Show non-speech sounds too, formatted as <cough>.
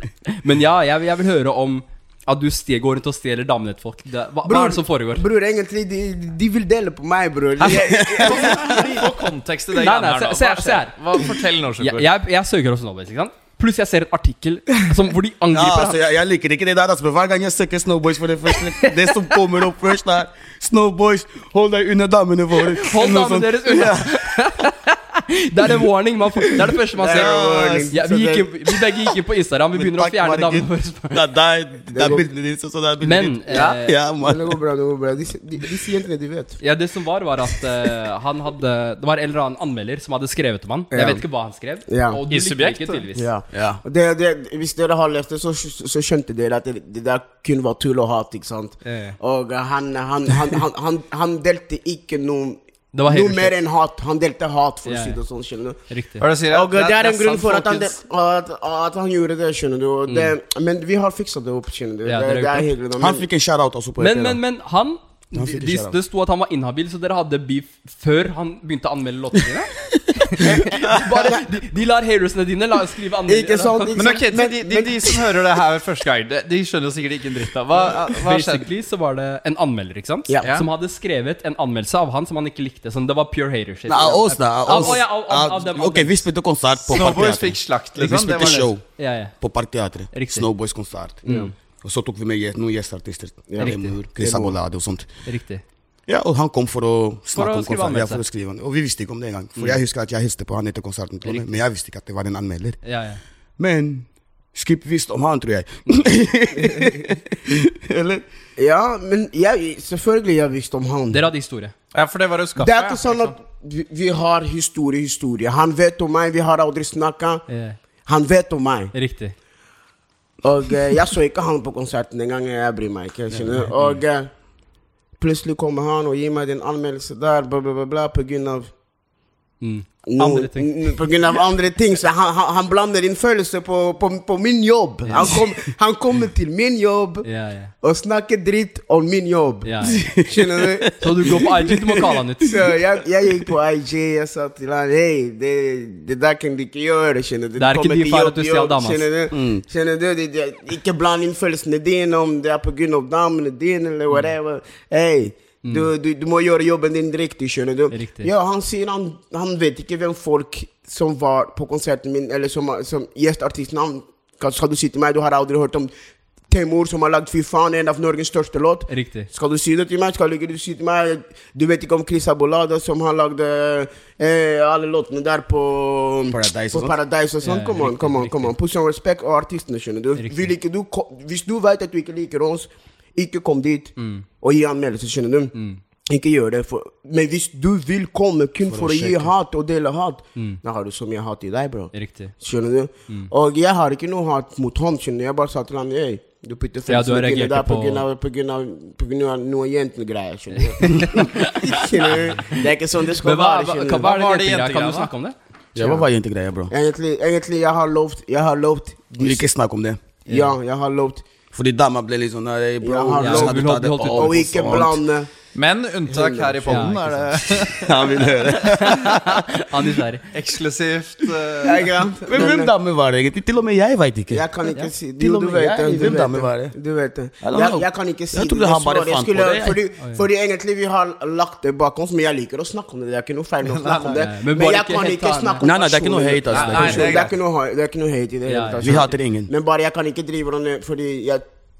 Men ja, jeg, jeg vil høre om at du ste- går rundt og stjeler damene til folk. Det, hva, hva Bror. er det som foregår? Bror, egentlig, de, de vil dele på meg, bror. Jeg- <laughs> Få kontekst til det Nei, nei, greiene se- her nå. se her, se Hva her. skjer? Hva- Fortell nå, Jeg, Sjukor. jeg, jeg søker også Snowboys, ikke sant? Pluss jeg ser en artikkel som, hvor de Ja, angriper altså, jeg, jeg liker ikke det der. Altså. Hver gang jeg søker Snowboys for det første, det som kommer opp først, er Snowboys, hold deg unna damene våre. Hold Noe damene sånt. deres unna! <laughs> det er en warning. Man får, det er det første man Det ser. er en warning. Ja, vi, gikk, inn- vi begge gikk inn på Instagram. Vi Men begynner å takk, fjerne damene Margit. våre. Det er deg, det er bildene dine, så- så det er bildene Men <laughs> dine. eh, Ja, Men man. det går bra, det går bra. Disse, de, disse jentene, de vet. Ja, det som var, var at eh, han hadde Det var en eller annen anmelder som hadde skrevet om han. Jeg Ja. vet ikke hva han skrev. Ja. Og I du likte det Subjekt, ikke, da? tydeligvis. Ja. Ja. Og Det, det, hvis dere har lest det, så, så skjønte dere at det, det der kun var tull og hat. ikke sant? Ja, ja. Og eh, han, han, han, han, han, han delte ikke noe, <laughs> Det var helt noe mer enn hat. Han delte hat, for Ja, å si ja. det sånn. skjønner du? Riktig. Hva er det du sier? Og eh, det er en grunn sant, for at han, folkens. del- at, at han gjorde det, skjønner du. Og Det, Men vi har fiksa det opp, skjønner du. Mm. Ja, det, dere det har er gjort hyggelig. da, Han men- fikk en shout-out også på Men, EP, da. men, men han Han fikk de- ikke Det sto at han var inhabil, så dere hadde beef før han begynte å anmelde låtene dine? Bare, de, de lar hailersene dine la, skrive anmeldelser. Ikke sant? <laughs> Ikke Men ok, sant? til de, de, de som hører det her første gang, de, de skjønner jo sikkert ikke en dritt av Hva, <laughs> hva skjedde? Basically så var det en anmelder ikke sant? Ja. som hadde skrevet en anmeldelse av han som han ikke likte. Sånn, det var pure hater shit. Nei, av oss, da. Av- Av oss. å, ja, av- av- av dem, av Ah, Ok, dem. vi spilte konsert på Snowboys fikk Parkteatret. slakt, Vi liksom. Det var spilte show Ja, ja. på Parkteatret. Riktig. Snowboys-konsert. Og så tok vi med gje- noen gjesteartister. Ja. Emur, Chris Abolade og sånt. Riktig. Ja, og han kom for å snakke å om skrive konserten. Ja, anmeldelse. Mm. for å skrive anmeldelse. Og vi visste ikke om det engang. For jeg husker at jeg hilste på han etter konserten, til og med, men jeg visste ikke at det var en anmelder. Ja, ja. Men Skip visste om han, tror <laughs> jeg. Eller? Ja, men jeg, selvfølgelig jeg visste om han. Dere hadde historie. Ja, for det var jo skaffet. Det er ikke sånn at vi, vi har historie, historie. Han vet om meg, vi har aldri snakka. Ja. Han vet om meg. Riktig. Og eh, jeg så ikke han på konserten engang. Jeg bryr meg ikke. skjønner du? Og eh, plutselig kommer han og gir meg den anmeldelse der, bla, bla, bla, bla, på grunn av Mm. no, Andre ting. n- På grunn av andre ting. Så han, han, han blander inn følelser på, på, på min jobb. Han, kom, han kommer til min jobb Ja, ja. og snakker dritt om min jobb. Ja, ja. <laughs> Skjønner du? Så du går på IG, du må kalle <laughs> han ut. Så jeg, jeg gikk på IG, jeg sa til han Hei, det, det der kan du ikke gjøre, skjønner du. Det er Du ikke din kommer til feil jobb, at du stjal jobb, dama, ass. Skjønner du, skjønner du det, det, Ikke bland inn følelsene dine, om det er pga. damene dine eller whatever. Hei, du, du, du må gjøre jobben din riktig, skjønner du. Riktig. Ja, han sier han, han vet ikke hvem folk som var på konserten min, eller som, som gjestartisten han, Skal du si til meg, du har aldri hørt om Temur, som har lagd Fy faen, en av Norges største låt? Riktig. Skal du si det til meg? Skal du ikke si det til meg? Du vet ikke om Chris Abolada, som har lagd eh, alle låtene der på Paradise og på sånt. Paradise og sånn. Ja, Come on, riktig, come on. riktig. come on Put some respect og artistene, skjønner du. Riktig. Vil ikke du ko- hvis du vet at du ikke liker oss, ikke kom dit Mm. og gi anmeldelse, skjønner du. Ikke gjør det. For, men hvis du vil komme kun for, å, gi hat og dele hat, Mm. da har du så mye hat i deg, bro. Riktig. Skjønner du? Og jeg har ikke noe hat mot ham, skjønner du. Jeg bare sa til ham Ei, du putter Ja, du har følelsene dine reagert der på på- grunn av- på grunn av på grunn av noe jentegreier, skjønner du. Skjønner du? Det er ikke sånn det skal Men hva, være, hva, hva, skjønner du. hva er Hva det var det jentegreia? Kan jentegreia, du snakke om det? Ja, hva var egentlig greia, bro? Egentlig, egentlig jeg har lovt Jeg har lovt Du vil ikke snakke om det? Ja, jeg har lovt Fordi dama ble litt sånn Nei, bro, Ja, han du lå- skal hun ta holdt- det holdt ut. på å ikke sånt. blande Men unntak her i poden Ja, er det <laughs> Han vil høre. Han er sverre. eksklusivt. Ja, eh, ikke sant? Men hvem dame var det egentlig? Til og med jeg veit ikke. Jeg kan ikke si Til Jo, og du med vet jeg, det. Du hvem vet dame var det. det? Du vet det. don't Jeg, know. jeg kan ikke si Jeg trodde han bare dessverre. Jeg fant på skulle- det, jeg. Fordi, fordi egentlig vi har lagt det bak oss, men jeg liker å snakke om det. Det er ikke noe <laughs> feil med å snakke om det. nei, nei. Men Men bare jeg ikke kan helt ikke ta snakke det. om Nei, nei, det er ikke noe personer. hate, altså. ass. Nei, nei, Det det er ikke noe, det er ikke noe hate i Ja, det hele ja. tatt. Vi hater ingen. Men bare jeg kan ikke drive den ned, fordi jeg